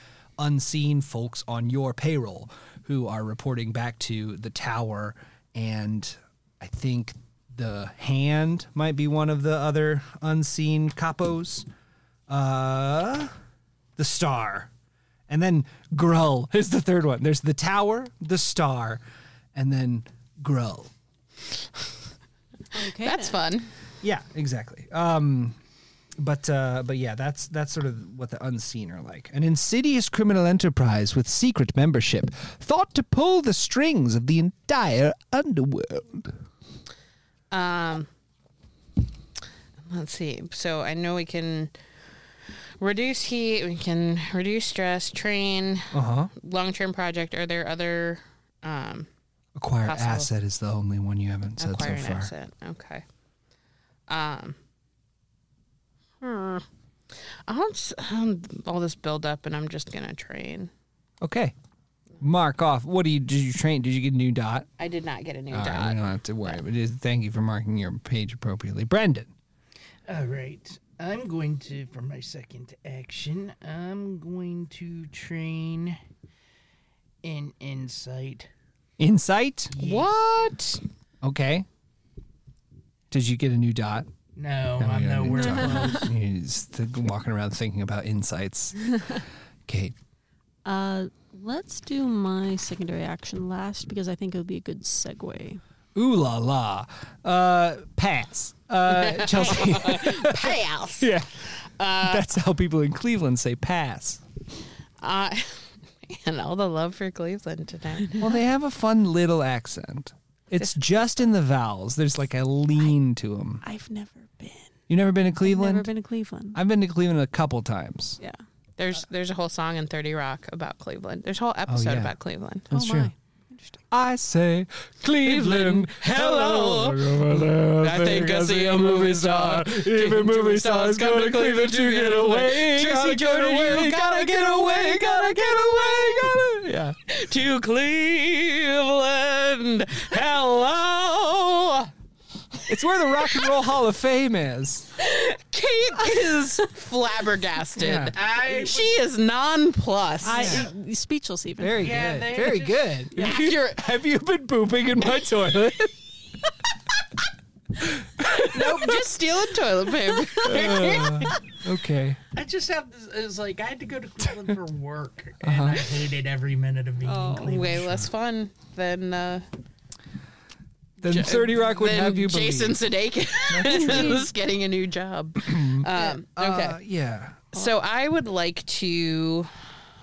unseen folks on your payroll who are reporting back to the tower and I think the hand might be one of the other unseen capos. Uh, the star, and then Grull is the third one. There's the tower, the star, and then Grull. Okay. That's fun. Yeah, exactly. Um, but uh, but yeah, that's that's sort of what the unseen are like. An insidious criminal enterprise with secret membership, thought to pull the strings of the entire underworld. Um, let's see. So I know we can reduce heat, we can reduce stress, train, Uh huh. long term project. Are there other um, Acquire Possible. asset is the only one you haven't said so acquiring far. asset? Okay. Um, hmm. I'll just, um, all this build up, and I'm just gonna train. Okay. Mark off. What do you did you train? Did you get a new dot? I did not get a new All right, we dot. don't have to worry. But just thank you for marking your page appropriately, Brendan. All right. I'm going to, for my second action, I'm going to train in insight. Insight. What? Okay. Did you get a new dot? No, No, I'm you don't nowhere need to. close. You're just th- walking around thinking about insights. Kate. Uh, let's do my secondary action last because I think it would be a good segue. Ooh la la. Uh, pass. Uh, Chelsea. Pass. yeah. That's how people in Cleveland say pass. Uh, and all the love for Cleveland tonight. Well, they have a fun little accent. It's just in the vowels. There's like a lean to them. I've never been. You never been to Cleveland? Never been to Cleveland. I've been to Cleveland a couple times. yeah. There's there's a whole song in Thirty Rock about Cleveland. There's a whole episode Oh, yeah. about Cleveland. That's oh true. my. Interesting. I say Cleveland, hello. I think I see a movie star. Even movie stars come to Cleveland to get away. Gotta Tracy get Jordan, you away, gotta get away, gotta get away, gotta. Yeah. To Cleveland, hello. It's where the Rock and Roll Hall of Fame is. Kate is flabbergasted. Yeah. I She is nonplussed. Speechless even. Very Yeah, good. they Very just- good. You're- Have you been pooping in my toilet? nope, just stealing toilet paper. okay. I just have this. It's like I had to go to Cleveland for work, and I hated every minute of being in Cleveland. Oh, Way less fun than uh, Then 30 Rock would than have you believe. Jason Sudeikis was getting a new job. um, okay. Uh, yeah. So I would like to.